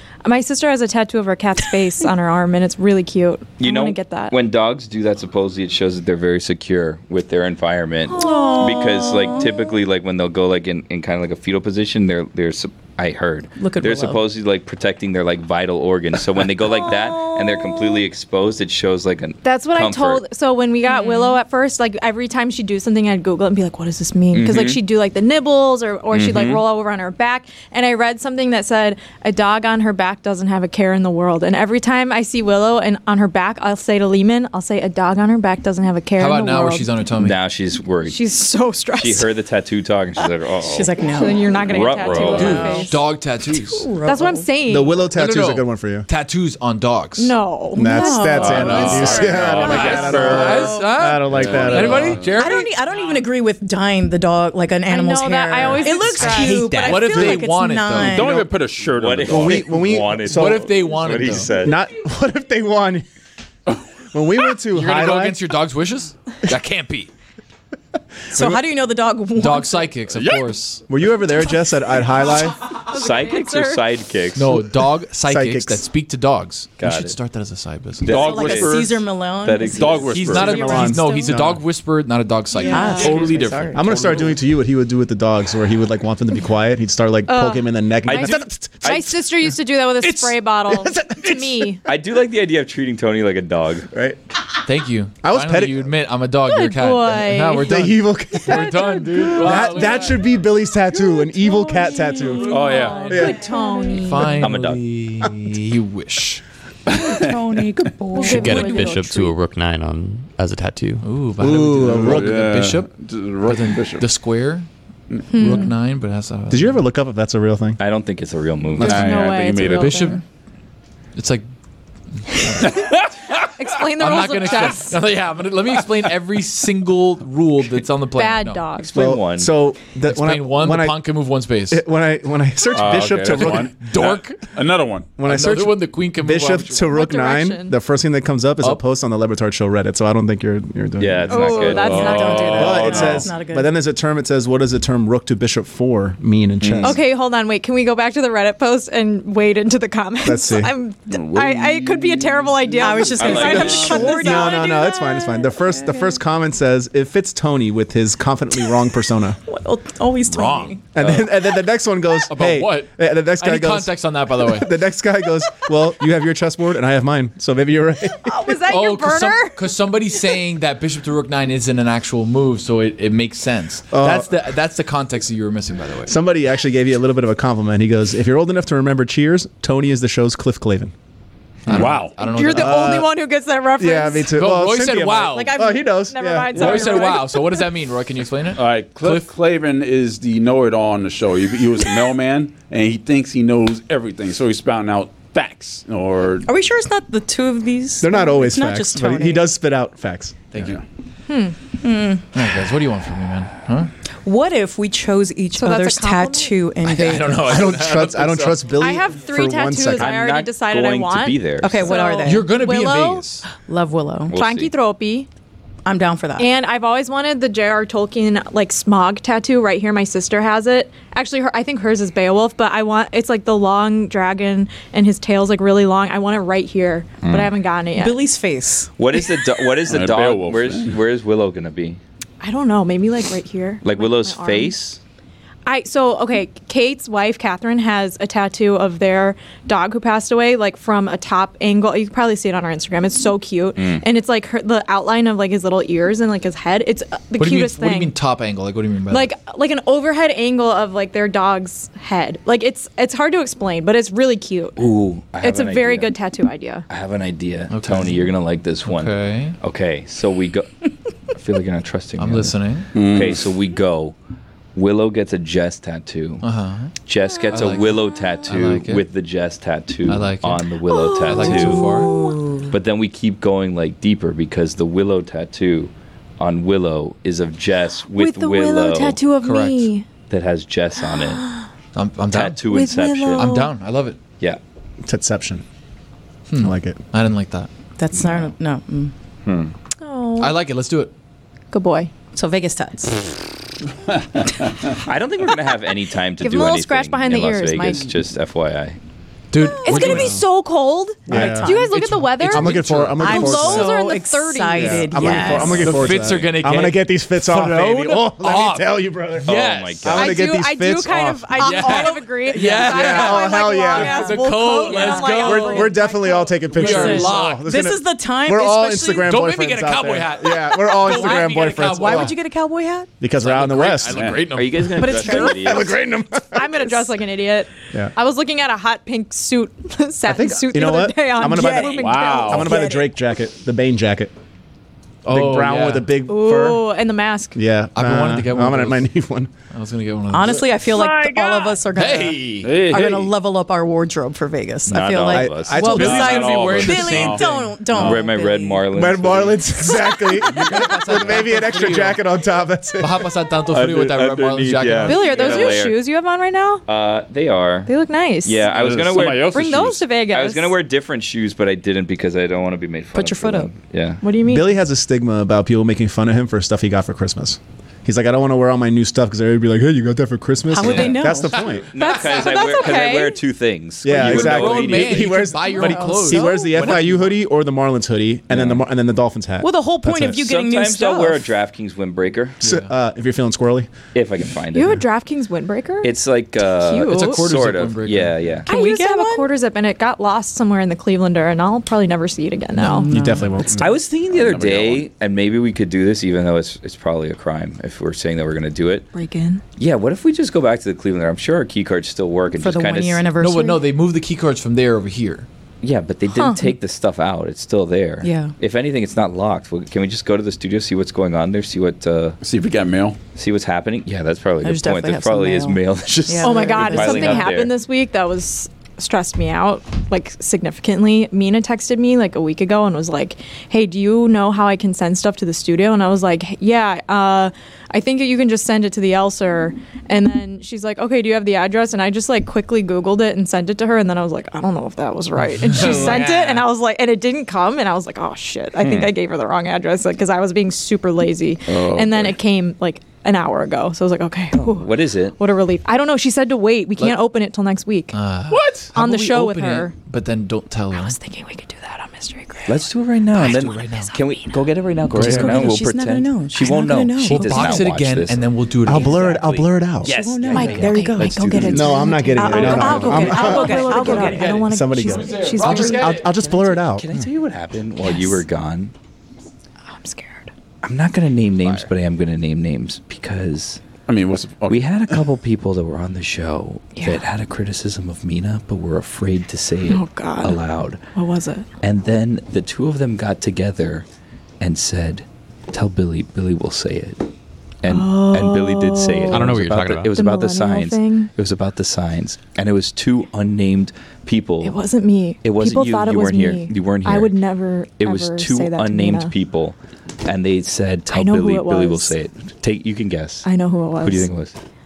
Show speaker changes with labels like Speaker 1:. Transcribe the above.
Speaker 1: My sister has a tattoo of her cat's face on her arm, and it's really cute.
Speaker 2: You
Speaker 1: I
Speaker 2: know,
Speaker 1: want to get that.
Speaker 2: when dogs do that, supposedly it shows that they're very secure with their environment. Because, like, typically, like when they'll go like in, in kind of like a fetal position, they're they're sup- I heard
Speaker 3: Look at
Speaker 2: they're
Speaker 3: Willow.
Speaker 2: supposedly like protecting their like vital organs. So when they go like that and they're completely exposed, it shows like an
Speaker 1: That's what
Speaker 2: comfort.
Speaker 1: I told. So when we got Willow at first, like every time she'd do something, I'd Google it and be like, "What does this mean?" Because like
Speaker 2: Mm-hmm.
Speaker 1: she'd do like the nibbles, or or she'd like roll over on her back. And I read something that said a dog on her back doesn't have a care in the world. And every time I see Willow and on her back, I'll say to Lehman, "I'll say a dog on her back doesn't have a care
Speaker 4: How
Speaker 1: in
Speaker 4: about
Speaker 1: the
Speaker 4: now
Speaker 1: world."
Speaker 4: where she's on her tummy?
Speaker 2: Now she's worried.
Speaker 1: She's so stressed.
Speaker 2: she heard the tattoo talk and she's like, oh.
Speaker 3: She's like, no.
Speaker 1: So then you're not gonna get
Speaker 2: Ruh-roh.
Speaker 1: tattooed on
Speaker 4: Dude,
Speaker 1: your face.
Speaker 4: dog tattoos.
Speaker 1: That's what I'm saying.
Speaker 5: The willow tattoo is
Speaker 4: No, no, no.
Speaker 5: a good one for you.
Speaker 4: Tattoos on dogs.
Speaker 1: no, Oh,
Speaker 5: That's that's
Speaker 1: No.
Speaker 5: animal abuse.
Speaker 1: Sorry.
Speaker 5: Yeah, I don't like that. at all.
Speaker 4: Guys, huh?
Speaker 5: Uh, I don't like that. at all.
Speaker 4: Anybody? Jeremy?
Speaker 3: I don't. e- I don't even agree with dyeing the dog like an animal's
Speaker 1: know
Speaker 3: hair.
Speaker 1: that. I always
Speaker 3: it looks
Speaker 1: describe- I
Speaker 6: hate
Speaker 3: cute, but
Speaker 6: that.
Speaker 3: I
Speaker 4: What
Speaker 3: feel
Speaker 4: if they
Speaker 3: like it's
Speaker 4: want it, though?
Speaker 3: not.
Speaker 7: Don't even put a shirt on
Speaker 2: What
Speaker 7: the
Speaker 2: if
Speaker 7: dog.
Speaker 5: we- when we-
Speaker 2: wanted
Speaker 5: so-
Speaker 4: what if they wanted
Speaker 2: what he
Speaker 4: though?
Speaker 2: said?
Speaker 5: Not what if they won? When we went to
Speaker 4: You're gonna go
Speaker 5: highlight,
Speaker 4: against your dog's wishes? That can't be.
Speaker 3: So how do you know the dog? Wants
Speaker 4: Dog psychics, of
Speaker 7: Yeah.
Speaker 4: course.
Speaker 5: were you ever there, Jess? At, at highlight,
Speaker 2: Psychics or
Speaker 1: answer.
Speaker 2: sidekicks?
Speaker 4: No, dog psychics,
Speaker 5: Psychics.
Speaker 4: that speak to dogs. We
Speaker 2: Got
Speaker 4: should
Speaker 2: it.
Speaker 4: start that as a side business.
Speaker 2: That
Speaker 7: Dog
Speaker 3: like a
Speaker 7: whisperer.
Speaker 3: Caesar Malone?
Speaker 2: That
Speaker 3: Is he-
Speaker 7: Dog
Speaker 4: He's
Speaker 7: whisperer.
Speaker 4: not a
Speaker 1: Caesar
Speaker 4: he's, no, he's a
Speaker 5: No.
Speaker 4: dog whisperer, not a dog psychic.
Speaker 3: Yeah.
Speaker 4: Totally different.
Speaker 5: I'm gonna start doing to you what he would do with the dogs, where he would like want them to be quiet. He'd start like poke him in the neck. And
Speaker 2: I do-
Speaker 1: My sister used to do that with a spray bottle to me.
Speaker 2: I do like the idea of treating Tony like a dog.
Speaker 5: right?
Speaker 4: Thank you.
Speaker 5: I was
Speaker 4: Finally,
Speaker 5: petting-
Speaker 4: you admit I'm a dog, you're a
Speaker 1: Good
Speaker 4: cat.
Speaker 1: boy.
Speaker 4: Now we're
Speaker 5: The
Speaker 4: done.
Speaker 5: evil.
Speaker 4: we're done, dude. Wow,
Speaker 5: That,
Speaker 4: look
Speaker 5: that
Speaker 4: at
Speaker 5: should be Billy's tattoo, an evil cat tattoo.
Speaker 7: Oh yeah.
Speaker 1: Good Tony.
Speaker 4: Finally,
Speaker 2: I'm a dog.
Speaker 4: you wish.
Speaker 1: We'll
Speaker 8: Should
Speaker 1: give
Speaker 8: get a
Speaker 1: Willow
Speaker 8: bishop
Speaker 1: treat.
Speaker 8: to a rook nine on as a tattoo.
Speaker 4: Ooh, but how do we do
Speaker 5: Ooh,
Speaker 4: the
Speaker 5: a
Speaker 4: rook,
Speaker 7: Yeah.
Speaker 4: the bishop,
Speaker 7: D- Rook and bishop.
Speaker 4: the square, rook nine, but that's not.
Speaker 5: Hmm. Did you ever look up if that's a real thing?
Speaker 2: I don't think it's a real movie.
Speaker 7: Nah,
Speaker 1: no
Speaker 7: yeah,
Speaker 1: way,
Speaker 7: I
Speaker 1: it's
Speaker 7: think you
Speaker 1: a
Speaker 7: made it.
Speaker 1: real-
Speaker 4: bishop? It's like
Speaker 1: Explain the
Speaker 4: I'm
Speaker 1: rules
Speaker 4: not gonna
Speaker 1: of chess.
Speaker 4: explain. yeah, I'm gonna, let me explain every single rule that's on the planet.
Speaker 1: Bad
Speaker 4: No.
Speaker 1: dog.
Speaker 2: Explain one.
Speaker 5: So that when I
Speaker 4: Explain one.
Speaker 5: when
Speaker 4: the
Speaker 5: I
Speaker 4: pawn can move one space.
Speaker 5: it- when I when I search
Speaker 7: Oh, okay,
Speaker 5: bishop
Speaker 7: that's
Speaker 5: to rook
Speaker 7: one.
Speaker 4: Dork.
Speaker 7: Another one.
Speaker 5: when I
Speaker 4: Another
Speaker 5: search
Speaker 4: one. The queen can move.
Speaker 5: bishop
Speaker 4: one-
Speaker 5: to rook nine,
Speaker 1: direction?
Speaker 5: the first thing that comes up is a
Speaker 4: Up.
Speaker 5: post on the Lebertard Show Reddit. So I don't think you're you're doing.
Speaker 2: yeah,
Speaker 5: it.
Speaker 2: it's not good.
Speaker 1: Oh, that's not
Speaker 7: Don't do that.
Speaker 5: But
Speaker 7: Oh,
Speaker 5: it
Speaker 7: no.
Speaker 5: says,
Speaker 3: Not a good-
Speaker 5: but then there's a term. It says, what does the term rook to bishop four mean in chess?
Speaker 1: Okay, hold on. Wait, can we go back to the Reddit post and wade into the comments?
Speaker 5: Let's see.
Speaker 1: I'm, I, I it could be a terrible idea.
Speaker 3: I was just gonna
Speaker 2: I like it.
Speaker 3: say I'm Sure,
Speaker 5: No, no, no. It's fine. It's fine. The first, the first comment says it fits Tony with his confidently wrong persona,
Speaker 3: Always Tony.
Speaker 4: Wrong.
Speaker 5: and then and then the next one goes
Speaker 4: About
Speaker 5: hey,
Speaker 4: what?
Speaker 5: And the next guy
Speaker 4: Any
Speaker 5: goes.
Speaker 4: context on that, by the way?
Speaker 5: The next guy goes. Well, you have your chessboard and I have mine, so maybe you're right.
Speaker 1: Oh, was that your burner?
Speaker 4: because somebody's saying that bishop to rook nine isn't an actual move, so it, it makes sense.
Speaker 5: Uh,
Speaker 4: that's the that's the context that you were missing, by the way.
Speaker 5: Somebody actually gave you a little bit of a compliment. He goes, "If you're old enough to remember Cheers, Tony is the show's Cliff Clavin."
Speaker 7: Wow.
Speaker 4: I don't know.
Speaker 1: You're
Speaker 4: what
Speaker 1: the
Speaker 4: that-
Speaker 1: only one who gets that reference.
Speaker 5: Yeah, me too.
Speaker 4: Go-
Speaker 5: well,
Speaker 4: Roy said
Speaker 5: Cynthia might.
Speaker 4: wow. Like,
Speaker 3: I've-
Speaker 5: oh, he knows.
Speaker 1: Never
Speaker 5: yeah.
Speaker 1: mind.
Speaker 4: Roy
Speaker 1: Sorry,
Speaker 4: said,
Speaker 1: Roy.
Speaker 4: "Wow." So what does that mean, Roy? Can you explain it?
Speaker 7: All right, Cliff, Clavin is the know-it-all on the show. He, he was a mailman, and he thinks he knows everything, so he's spouting out facts or
Speaker 3: Are we sure it's not the two of these?
Speaker 5: They're not always
Speaker 3: It's not
Speaker 5: facts,
Speaker 3: just
Speaker 5: but
Speaker 3: Tony.
Speaker 5: he does spit out facts.
Speaker 4: Thank you. All right, guys. What do you want from me, man? Huh?
Speaker 3: What if we chose each
Speaker 1: So that's a
Speaker 3: other's
Speaker 1: compliment?
Speaker 3: tattoo and
Speaker 4: I don't know.
Speaker 5: I don't trust. I don't trust Billy.
Speaker 1: I have three
Speaker 5: for one
Speaker 1: tattoos.
Speaker 5: second.
Speaker 1: I
Speaker 2: I'm
Speaker 1: already
Speaker 2: not
Speaker 1: decided I
Speaker 2: going
Speaker 1: want.
Speaker 2: to be there.
Speaker 3: Okay, what are they?
Speaker 4: You're gonna be in
Speaker 1: Willow?
Speaker 4: Vegas.
Speaker 3: Love Willow.
Speaker 2: We'll
Speaker 1: Frankie
Speaker 2: see.
Speaker 1: Troppi.
Speaker 3: I'm down for that.
Speaker 1: And I've always wanted the J.R. Tolkien like smog tattoo right here. My sister has it. Actually, her, I think hers is Beowulf, but I want it's like the long dragon and his tail's like really long. I want it right here,
Speaker 4: Mm.
Speaker 1: but I haven't gotten it yet.
Speaker 3: Billy's face.
Speaker 2: What is the do- what is the
Speaker 7: Uh,
Speaker 2: dog?
Speaker 7: Beowulf,
Speaker 2: where's
Speaker 7: man.
Speaker 2: where's Willow gonna be?
Speaker 1: I don't know, maybe like right here.
Speaker 2: Like
Speaker 1: my-
Speaker 2: Willow's
Speaker 1: my arm.
Speaker 2: face?
Speaker 1: I so okay. Kate's wife Catherine has a tattoo of their dog who passed away, like from a top angle. You can probably see it on our Instagram. It's so cute,
Speaker 4: Mm.
Speaker 1: and it's like her, the outline of like his little ears and like his head. It's uh, the
Speaker 4: What do you mean?
Speaker 1: cutest
Speaker 4: What do you
Speaker 1: thing.
Speaker 4: mean top angle? Like what do you mean by
Speaker 1: like
Speaker 4: that?
Speaker 1: like an overhead angle of like their dog's head. Like it's it's hard to explain, but it's really cute.
Speaker 2: Ooh, I have
Speaker 1: it's a
Speaker 2: an
Speaker 1: very
Speaker 2: idea.
Speaker 1: good tattoo idea.
Speaker 2: I have an idea, Tony. You're gonna like this one.
Speaker 4: Okay.
Speaker 2: Okay, so we go. I feel like you're not trusting me.
Speaker 4: I'm
Speaker 2: on this.
Speaker 4: listening.
Speaker 2: Okay, so we go. Willow gets a Jess tattoo. Uh-huh. Jess gets
Speaker 1: Ah.
Speaker 4: I like
Speaker 2: a
Speaker 4: it.
Speaker 2: Willow tattoo
Speaker 4: like it.
Speaker 2: with the Jess tattoo
Speaker 4: I like it.
Speaker 2: on the Willow
Speaker 4: I
Speaker 1: Oh.
Speaker 2: tattoo.
Speaker 4: like it so far.
Speaker 2: But then we keep going like deeper because the Willow tattoo on Willow is of Jess with,
Speaker 1: With the willow, tattoo of
Speaker 4: Correct.
Speaker 1: me.
Speaker 2: that has Jess on it.
Speaker 4: I'm, I'm down.
Speaker 2: tattoo
Speaker 1: With
Speaker 2: Inception.
Speaker 1: Willow.
Speaker 4: I'm down. I love it.
Speaker 2: Yeah.
Speaker 5: Tetception.
Speaker 1: Hmm.
Speaker 5: I like it.
Speaker 4: I didn't like that.
Speaker 3: That's not no. mm.
Speaker 1: Oh,
Speaker 4: I like it. Let's do it.
Speaker 1: good boy.
Speaker 3: So Vegas tats.
Speaker 2: I don't think we're gonna have any time to
Speaker 1: Give
Speaker 2: do
Speaker 1: him a little
Speaker 2: anything
Speaker 1: scratch behind
Speaker 2: in
Speaker 1: the
Speaker 2: Las
Speaker 1: ears,
Speaker 2: Vegas.
Speaker 1: Mike.
Speaker 2: Just FYI.
Speaker 4: Dude,
Speaker 1: It's
Speaker 4: we're
Speaker 1: gonna
Speaker 4: doing
Speaker 1: be
Speaker 4: it.
Speaker 1: so cold.
Speaker 5: Yeah.
Speaker 1: Do you guys look at the weather?
Speaker 5: I'm looking forward. I'm looking
Speaker 3: I'm
Speaker 5: forward. to
Speaker 1: Lows
Speaker 5: that.
Speaker 1: are in
Speaker 3: so
Speaker 1: the 30s.
Speaker 5: Yeah,
Speaker 3: excited.
Speaker 5: I'm looking, for, I'm
Speaker 3: yes.
Speaker 5: looking
Speaker 4: The
Speaker 5: forward.
Speaker 4: fits
Speaker 5: to that.
Speaker 4: are gonna
Speaker 5: I'm gonna
Speaker 4: get
Speaker 5: get these fits off, baby.
Speaker 4: thrown
Speaker 5: Oh, let
Speaker 4: off.
Speaker 5: me tell you, brother.
Speaker 4: Yes.
Speaker 2: Oh my god.
Speaker 5: I'm
Speaker 1: I
Speaker 5: gonna get
Speaker 1: do,
Speaker 5: these
Speaker 1: I do
Speaker 5: fits
Speaker 1: kind
Speaker 5: off.
Speaker 1: of, I
Speaker 4: Yeah.
Speaker 1: kind of agree.
Speaker 4: Yeah.
Speaker 1: I
Speaker 4: Yeah.
Speaker 1: got my,
Speaker 5: Oh, hell yeah.
Speaker 1: long-ass
Speaker 4: The
Speaker 1: wool
Speaker 4: coat,
Speaker 1: and I'm
Speaker 4: let's
Speaker 1: like, "Oh,
Speaker 4: go.
Speaker 1: I'm
Speaker 4: We're-
Speaker 1: like,
Speaker 5: We're definitely all taking pictures.
Speaker 4: are
Speaker 5: Oh,
Speaker 4: locked.
Speaker 5: this
Speaker 3: This
Speaker 5: gonna-
Speaker 3: is the time.
Speaker 5: We're all
Speaker 3: especially-
Speaker 5: Instagram
Speaker 4: Don't make me
Speaker 5: boyfriends
Speaker 4: get a
Speaker 5: out
Speaker 4: cowboy
Speaker 5: there.
Speaker 4: hat.
Speaker 5: Yeah, we're all
Speaker 4: Don't make
Speaker 5: Instagram
Speaker 4: me get a
Speaker 5: boyfriends.
Speaker 4: cowboy
Speaker 3: Why
Speaker 4: hat.
Speaker 5: Oh,
Speaker 3: would you get a cowboy hat?
Speaker 5: Because we're out in the
Speaker 4: I
Speaker 5: west.
Speaker 4: look great. in
Speaker 2: Are you guys gonna
Speaker 3: But
Speaker 2: dress
Speaker 3: it's true.
Speaker 2: like idiots?
Speaker 5: great in them.
Speaker 1: I'm gonna dress like an idiot.
Speaker 5: Yeah.
Speaker 1: I was looking at a hot pink suit, satin
Speaker 5: think-
Speaker 1: suit
Speaker 5: you know
Speaker 1: the other
Speaker 5: what?
Speaker 1: day on
Speaker 5: I'm gonna buy the-
Speaker 1: Bloomingdale's.
Speaker 7: Wow.
Speaker 5: I'm gonna buy the Drake jacket, the Bane jacket,
Speaker 4: Oh,
Speaker 5: big brown with a big fur.
Speaker 1: Ooh, and the mask.
Speaker 5: Yeah,
Speaker 4: I've been wanting to get one
Speaker 5: I'm
Speaker 4: of
Speaker 5: gonna
Speaker 4: those.
Speaker 5: might need one.
Speaker 4: I was gonna get one of those.
Speaker 3: Honestly, I feel like th- all of us are gonna
Speaker 4: hey,
Speaker 7: Hey,
Speaker 3: are
Speaker 7: hey.
Speaker 3: gonna level up our wardrobe for Vegas. I
Speaker 2: Not
Speaker 3: feel
Speaker 2: all
Speaker 3: like
Speaker 2: of us.
Speaker 5: I
Speaker 3: well
Speaker 5: told you
Speaker 7: Not
Speaker 3: besides
Speaker 7: all of us.
Speaker 4: the
Speaker 3: Billy,
Speaker 4: same
Speaker 7: No.
Speaker 4: thing.
Speaker 3: don't don't
Speaker 2: Wear my red
Speaker 3: Billy.
Speaker 2: Marlins.
Speaker 5: Red
Speaker 2: hoodie.
Speaker 5: Marlins, exactly. With maybe an extra jacket on top. That's it.
Speaker 4: Baja pasar tanto frío with that Red Marlins
Speaker 2: Underneath,
Speaker 4: jacket.
Speaker 2: yeah.
Speaker 4: on.
Speaker 1: Billy, are those
Speaker 2: Yeah,
Speaker 1: your
Speaker 2: layer.
Speaker 1: shoes you have on right now?
Speaker 2: Uh, they are.
Speaker 1: They look nice.
Speaker 2: Yeah, I was gonna
Speaker 7: Somebody
Speaker 2: wear.
Speaker 7: else's
Speaker 1: Bring those to
Speaker 7: shoes.
Speaker 1: Vegas.
Speaker 2: I was gonna wear different shoes, but I didn't because I don't want to be made fun.
Speaker 3: Put
Speaker 2: of
Speaker 3: your
Speaker 2: for
Speaker 3: foot
Speaker 2: them.
Speaker 3: up.
Speaker 2: Yeah.
Speaker 1: What do you mean?
Speaker 5: Billy has a stigma about people making fun of him for stuff he got for Christmas. He's like, I don't want to wear all my new stuff because everybody'd be like, Hey, you got that for Christmas?
Speaker 3: How would they know?
Speaker 5: That's the point.
Speaker 2: Because I
Speaker 1: that's
Speaker 2: wear because I
Speaker 1: okay.
Speaker 2: wear two things.
Speaker 5: Yeah,
Speaker 2: You would know
Speaker 5: exactly.
Speaker 4: Grown
Speaker 2: immediately.
Speaker 4: man,
Speaker 5: He
Speaker 4: you
Speaker 5: wears-
Speaker 4: can buy your
Speaker 5: but
Speaker 4: own
Speaker 3: he-
Speaker 4: clothes.
Speaker 5: He wears the FIU hoodie or the Marlins hoodie, and then the Mar- and then the Dolphins hat.
Speaker 3: Well, the whole point
Speaker 5: That's
Speaker 3: of
Speaker 5: it.
Speaker 3: you getting new
Speaker 2: Sometimes
Speaker 3: stuff.
Speaker 2: I'll wear a DraftKings windbreaker
Speaker 5: So, uh, if you're feeling squirrely,
Speaker 2: if I can find it.
Speaker 1: you have a DraftKings windbreaker?
Speaker 2: It's like uh,
Speaker 1: Cute. It's a
Speaker 4: quarter
Speaker 2: sort
Speaker 4: zip
Speaker 2: of.
Speaker 4: windbreaker.
Speaker 2: Yeah, yeah.
Speaker 1: I
Speaker 3: we
Speaker 1: used
Speaker 3: get
Speaker 1: to have
Speaker 3: one?
Speaker 1: a quarter zip and it got lost somewhere in the Clevelander, and I'll probably never see it again now.
Speaker 5: you definitely won't.
Speaker 2: I was thinking the other
Speaker 7: never got
Speaker 2: day, and maybe we could do this, even though it's it's probably a crime if we're saying that we're gonna do it.
Speaker 3: break in
Speaker 2: Yeah, what if we just go back to the Cleveland? I'm sure our key cards still work and
Speaker 3: for
Speaker 2: just
Speaker 3: the
Speaker 2: kind
Speaker 3: one
Speaker 2: of
Speaker 3: year anniversary.
Speaker 4: No, but no, they moved the key cards from there over here.
Speaker 2: Yeah, but they didn't take the stuff out. It's still there.
Speaker 3: Yeah.
Speaker 2: If anything, it's not locked. Well, Can we just go to the studio, see what's going on there, see what uh,
Speaker 7: See if we got mail.
Speaker 2: see what's happening? Yeah, that's probably a
Speaker 3: There's
Speaker 2: good point.
Speaker 3: definitely
Speaker 2: There
Speaker 3: have some
Speaker 2: probably is
Speaker 3: mail.
Speaker 2: mail. that's just
Speaker 3: Yeah.
Speaker 1: Oh my
Speaker 3: They're
Speaker 1: God!
Speaker 3: piling
Speaker 1: Something
Speaker 2: up
Speaker 1: happened
Speaker 2: there.
Speaker 1: this week that was stressed me out, like significantly. Mina texted me like a week ago and was like, "Hey, do you know how I can send stuff to the studio?" And I was like, "Yeah, uh, I think you can just send it to the Elser." And then she's like, "Okay, do you have the address?" And I just like quickly Googled it and sent it to her. And then I was like, "I don't know if that was right." And she sent it, and I was like, and it didn't come, and I was like, "Oh shit! I think I gave her the wrong address," like because I was being super lazy. and then it came like an hour ago, so I was like, "Okay." whew.
Speaker 2: What is it?
Speaker 1: What a relief. I don't know. She said to wait. We can't
Speaker 4: Let-
Speaker 1: open it till next week.
Speaker 4: What How
Speaker 1: On the
Speaker 4: about we
Speaker 1: show with
Speaker 4: open it,
Speaker 1: her.
Speaker 4: but then don't tell her.
Speaker 1: I was thinking we could do that on Mystery Crate.
Speaker 2: Let's do it right now. And then can we go get it right now? Go
Speaker 3: Just
Speaker 2: right
Speaker 3: go
Speaker 2: now.
Speaker 3: get it.
Speaker 2: We'll
Speaker 3: She's not gonna
Speaker 2: pretend
Speaker 3: know.
Speaker 2: she
Speaker 3: She's
Speaker 2: won't
Speaker 3: not
Speaker 2: know.
Speaker 3: gonna know.
Speaker 2: She
Speaker 4: We'll
Speaker 2: does
Speaker 4: box
Speaker 2: not
Speaker 4: it
Speaker 2: watch
Speaker 4: again,
Speaker 2: this.
Speaker 4: and then we'll do it.
Speaker 5: I'll
Speaker 4: again.
Speaker 5: blur it. I'll blur it out.
Speaker 2: Yes.
Speaker 3: No,
Speaker 2: Mike,
Speaker 3: Mike, there you go.
Speaker 2: Let's
Speaker 3: go
Speaker 2: do
Speaker 3: get
Speaker 2: this.
Speaker 3: it.
Speaker 5: No, I'm not getting it.
Speaker 3: I'll,
Speaker 5: No,
Speaker 3: I'll,
Speaker 5: no,
Speaker 3: I'll go
Speaker 5: no.
Speaker 3: get it. I'll go get it. I'll go get it. I don't want to.
Speaker 5: Somebody
Speaker 3: she's,
Speaker 5: get it.
Speaker 3: She's
Speaker 5: I'll just,
Speaker 3: watching.
Speaker 5: I'll, I'll just blur it out.
Speaker 2: Can I tell you what happened while you were gone?
Speaker 1: I'm scared.
Speaker 2: I'm not going to name names, but I am going to name names because
Speaker 7: I mean, what's oh. okay.
Speaker 2: we had a couple people that were on the show
Speaker 3: Yeah.
Speaker 2: that had a criticism of Mina, but were afraid to say it
Speaker 3: Oh, God.
Speaker 2: aloud.
Speaker 3: What was it?
Speaker 2: And then the two of them got together and said, "Tell Billy. Billy will say it." And and Billy did say it.
Speaker 8: I don't know
Speaker 2: It was
Speaker 8: what you're talking
Speaker 2: the-
Speaker 8: about.
Speaker 2: It was
Speaker 1: The
Speaker 2: about the
Speaker 1: millennial
Speaker 2: signs.
Speaker 1: thing?
Speaker 2: It was about the signs, and it was two unnamed people.
Speaker 1: It wasn't me.
Speaker 2: It wasn't
Speaker 1: People
Speaker 2: you.
Speaker 1: Thought it
Speaker 2: you
Speaker 1: was
Speaker 2: weren't
Speaker 1: me.
Speaker 2: here. You weren't here.
Speaker 1: I would never.
Speaker 2: It was
Speaker 1: ever
Speaker 2: two
Speaker 1: say that to
Speaker 2: unnamed
Speaker 1: Mina.
Speaker 2: people, and they said, "Tell
Speaker 1: know who
Speaker 2: Billy.
Speaker 1: it
Speaker 2: Billy will
Speaker 1: was.
Speaker 2: say it. Take. You can guess.
Speaker 1: I know who it was.
Speaker 2: Who do you think it was?